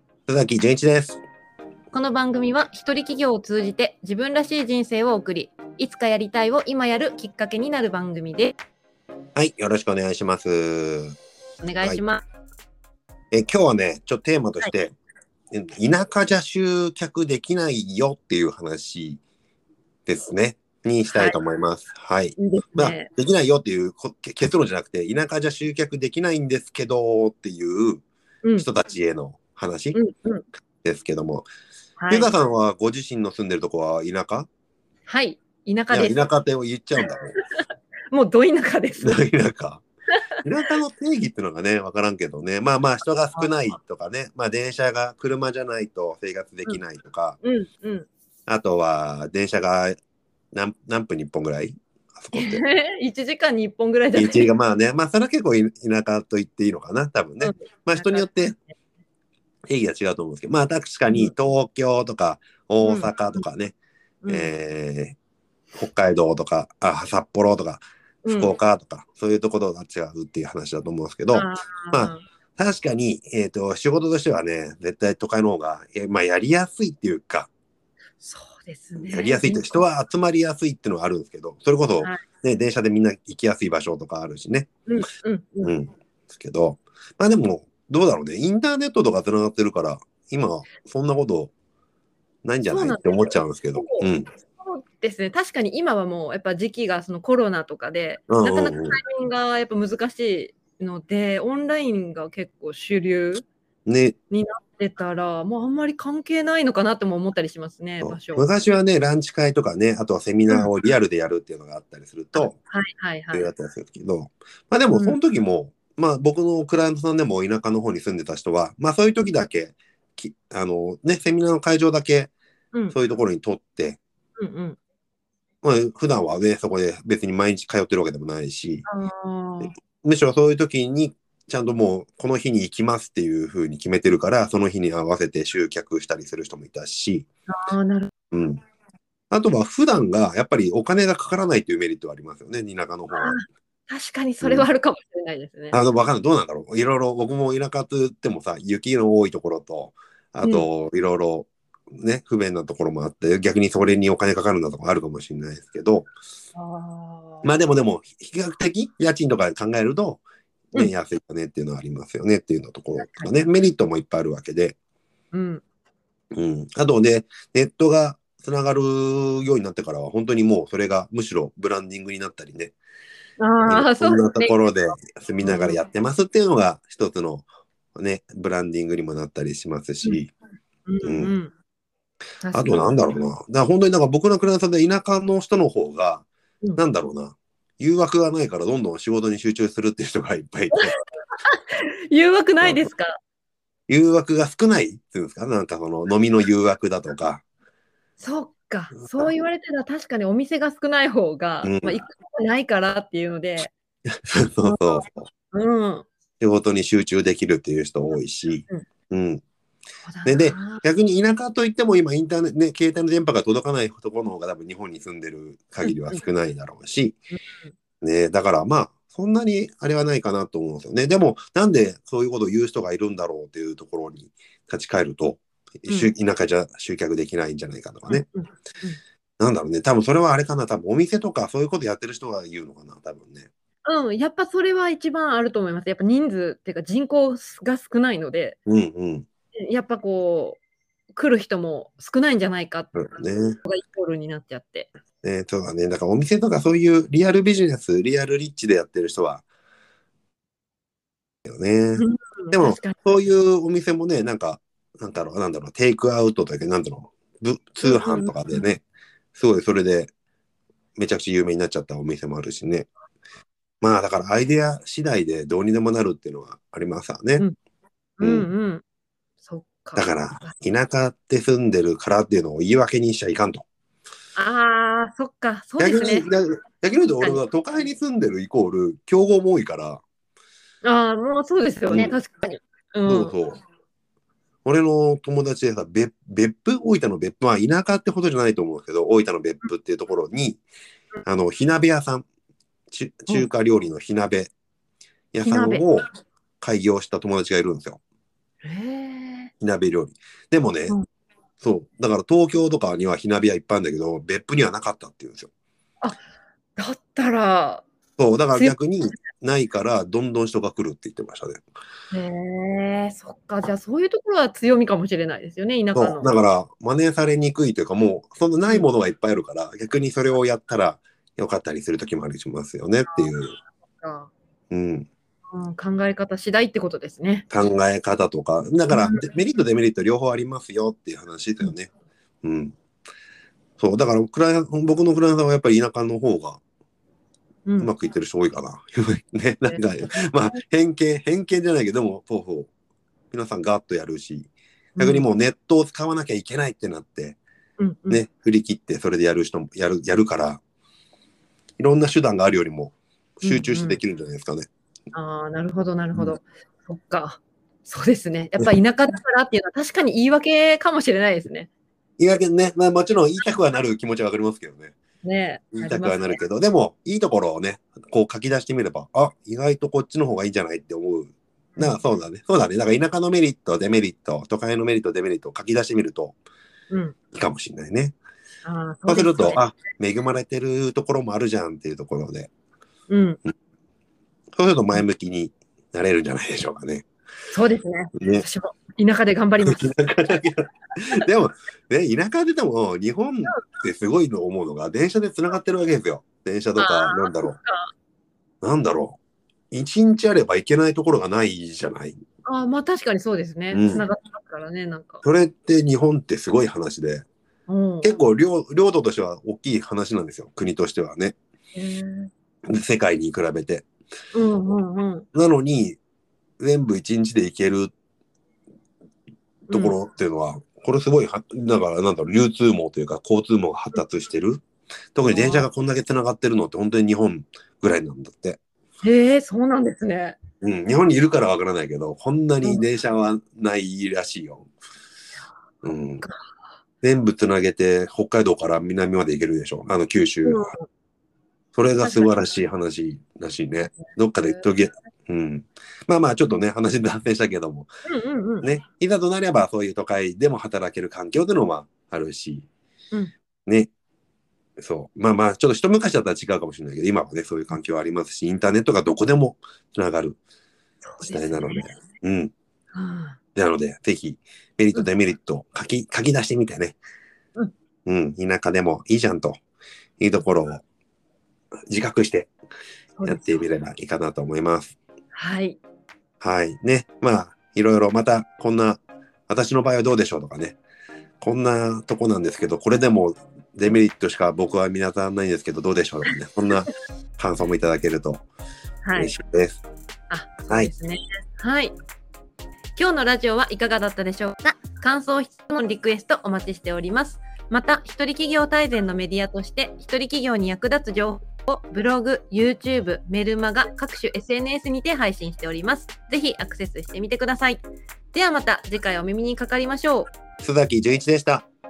々木純一です。この番組は一人企業を通じて自分らしい人生を送りいつかやりたいを今やるきっかけになる番組ではい、よろしくお願いします。すお願いします、え今日はね、ちょっとテーマとして、え田舎じゃ集客できないよっていう話ですね。にしたいと思います。はい、い。いですまあね、、できないよっていうこけ結論じゃなくて、田舎じゃ集客できないんですけどっていううん人たちへの話うんうんですけども、はゆいか、さんはご自身の住んでるとこは田舎はい、田舎でいすや田舎って言っちゃうんだね。もうど田舎 です田舎。田舎の定義ってのがね、分からんけどね、まあまあ人が少ないとかね、まあ電車が車じゃないと生活できないとか、うんうん あとは電車が何何分に1本ぐらい あそこって。 1時間に1本ぐらいじゃない1がまあね、まあそれは結構い田舎と言っていいのかな、多分ね。うんまあ人によって定義が違うと思うんですけど、まあ確かに東京とか大阪とかね、うんえー北海道とかあ札幌とかうん福岡とか、そういうところが違うっていう話だと思うんですけど、あーま確かに、えっと仕事としてはね絶対都会の方が、えまあ、やりやすいっていうかそうですねやりやすいと人は集まりやすいっていうのはあるんですけどそれこそ、はね、電車でみんな行きやすい場所とかあるしね、うんうんうんうん、ですけどまあでもどうだろうねインターネットとかつながってるから今そんなことないんじゃないそうなんって思っちゃうんですけど。そううんそうですね確かに今はもうやっぱ時期がそのコロナとかで、うんうんうんなかなかタイミングがやっぱ難しいのでオンラインが結構主流ね、出たらもうあんまり関係ないのかなとも思ったりしますね場所。は昔はねランチ会とかねあとはセミナーをリアルでやるっていうのがあったりすると、いはいっはてい。やったんですけど、まあでもその時も、まあ僕のクライアントさんでも田舎の方に住んでた人は、まあそういう時だけ、きあのね、セミナーの会場だけうんそういうところに取って、うんうん。まあ普段はね、そこで別に毎日通ってるわけでもないし、あーむしろそういう時にちゃんともうこの日に行きますっていう風に決めてるから、その日に合わせて集客したりする人もいたし、あーなるうん。あとは普段がやっぱりお金がかからないというメリットはありますよね、田舎の方は。確かにそれはあるかもしれないですね。あの、わかんない。どうなんだろう。いろいろ、僕も田舎と言ってもさ、雪の多いところと、あと、いろいろ、ね、不便なところもあって、逆にそれにお金かかるんだとかあるかもしれないですけど、あーまあでもでも、比較的、家賃とか考えると、うんね、安いよねっていうのはありますよねっていうのところとかね、メリットもいっぱいあるわけで、うんうん。あとね、ネットがつながるようになってからは、本当にもうそれがむしろブランディングになったりね、あーそそんうなですとねこ。ろで住みながらやってますっていうのが一つの、ね、ブランディングにもなったりしますし、うんうん、あとなんだろうな。だから本当になんか僕のクライアントさんで田舎の人の方うが、んなんだろうな。誘惑がないからどんどん仕事に集中するっていう人がいっぱいいて、 誘惑ないですか誘惑が少ないっていうんですかなんかその飲みの誘惑だとか。 そっか、そう言われてたら確かにお店が少ない方が、うんまあ、行くことないからっていうので、そうそうそう。うん。仕事に集中できるっていう人多いし。うん。でで逆に田舎といっても今インターネット、ね、携帯の電波が届かないところの方が多分日本に住んでる限りは少ないだろうし、ね、だからまあそんなにあれはないかなと思うんですよねでもなんでそういうことを言う人がいるんだろうっていうところに立ち返ると、しゅ田舎じゃ集客できないんじゃないかとかね、うんうんなんだろうね多分それはあれかな多分お店とかそういうことやってる人が言うのかな多分ねうん、やっぱそれは一番あると思います。やっぱ人数っていうか人口が少ないので、うんうんやっぱこう、来る人も少ないんじゃないかってそうだねイコールになっちゃって。えー、そうだね。だからお店とかそういうリアルビジネス、リアルリッチでやってる人は、よね。うんでも確かにそういうお店もね、なんか、なんだろう、なんだろう、テイクアウトというか、なんだろう、ぶ通販とかでね、すごいそれで、めちゃくちゃ有名になっちゃったお店もあるしね。まあだからアイデア次第でどうにでもなるっていうのはありますわね。うんううんんうん。そっか。だから、田舎って住んでるからっていうのを言い訳にしちゃいかんと。ああ、そっか、そうで逆すに、ね。逆に言うと俺は都会に住んでるイコール、競合も多いから、ああ、もうそうですよね、うん確かに。うそううそう。俺の友達でさ、別別府大分の別府、まあ田舎ってほどじゃないと思うんですけど、大分の別府っていうところに、あの、火鍋屋さん、ち中華料理の火鍋屋さんを開業した友達がいるんですよ。へえ。火鍋料理。でもね、うんそう。だから東京とかには火鍋屋いっぱいあるんだけど、別府にはなかったっていうんですよ。だったら、そう、だからせ逆にないから、どんどん人が来るって言ってましたね。へえ、そっか。じゃあそういうところは強みかもしれないですよね、田そ舎うの。だから、真似されにくいというか、もう、そのないものがいっぱいあるから、逆にそれをやったらよかったりする時もありますよねっていう、かうん、うん、考え方次第ってことですね。考え方とか、だからうん、デメリット、デメリット両方ありますよっていう話ですよね。うん。そう、だから、クライアン僕のクライアントさんはやっぱり田舎の方がううまくいってる人多いかな。 ね、なんか、まあ、偏見、偏見じゃないけど、でも、そうそう。皆さんガッとやるし。逆にもうネットを使わなきゃいけないってなって、うん、うん、ね、振り切ってそれでやる人も、やる、やるから、いろんな手段があるよりも集中してできるんじゃないですかね。ああ、なるほど、なるほど。うんそっか。そうですね。やっぱ田舎だからっていうのは確かに言い訳かもしれないですね。いやけどね、まあもちろん言いたくはなる気持ちはわかりますけどね。ねえ。言いたくはなるありますねけど、でも、いいところをね、こう書き出してみれば、あ、意外とこっちの方がいいんじゃないって思う。なあ、そうだね。そうだね。だから田舎のメリット、デメリット、都会のメリット、デメリットを書き出してみるとうん。いいかもしれないね。ああ、そうするですとね、あ、恵まれてるところもあるじゃんっていうところで、うん。そうすると前向きになれるんじゃないでしょうかね。そうですね。ね。私も田舎で頑張り ます。でも、ね、田舎ででも日本ってすごいの思うのが、電車でつながってるわけですよ。電車とかあ、ーなんだろう。なんだろう。一日あれば行けないところがないじゃない。ああ、まあ確かにそうですね。うんつながってますからね、なんか。それって日本ってすごい話で、うん結構領領土としては大きい話なんですよ。国としてはね。へえ世界に比べて。うんうんうん。なのに、全部一日で行けるところっていうのは、これすごいは、だからなんだろう、流通網というか交通網が発達してる。特に電車がこんだけ繋がってるのって本当に日本ぐらいなんだって。うん。へえ、そうなんですね。うん、日本にいるからわからないけど、こんなに電車はないらしいよ。うん。全部繋げて、北海道から南まで行けるでしょ。あの、九州。うんそれが素晴らしい話らしいね。どっかで言っとけ。うん。まあまあ、ちょっとね、話断定したけども。うんうんうん。ね、いざとなればそういう都会でも働ける環境というのもあるし、うんね、そう、まあまあ、ちょっと一昔だったら違うかもしれないけど、今はね、そういう環境はありますし、インターネットがどこでもつながる時代なので、そううですねん。うんなので、ぜひ、メリット、デメリット、書き、書き出してみてね。うんうん。田舎でもいいじゃんと、いいところを自覚してそうやでっすてみればいいかなと思います。はい。はい。ね。まあ、いろいろまた、こんな、私の場合はどうでしょうとかね。こんなとこなんですけど、これでもデメリットしか僕は見当たらないんですけど、どうでしょうとかね。こんな感想もいただけるとは嬉いし。いです。あ、はそういで。すね。はい。今日のラジオはいかがだったでしょうか感想、質問、リクエストお待ちしております。また、一人企業大全のメディアとして、一人企業に役立つ情報をブログ、YouTube、メルマガ、各種 SNS にて配信しております。ぜひアクセスしてみてください。ではまた次回お耳にかかりましょう。須崎純一でした。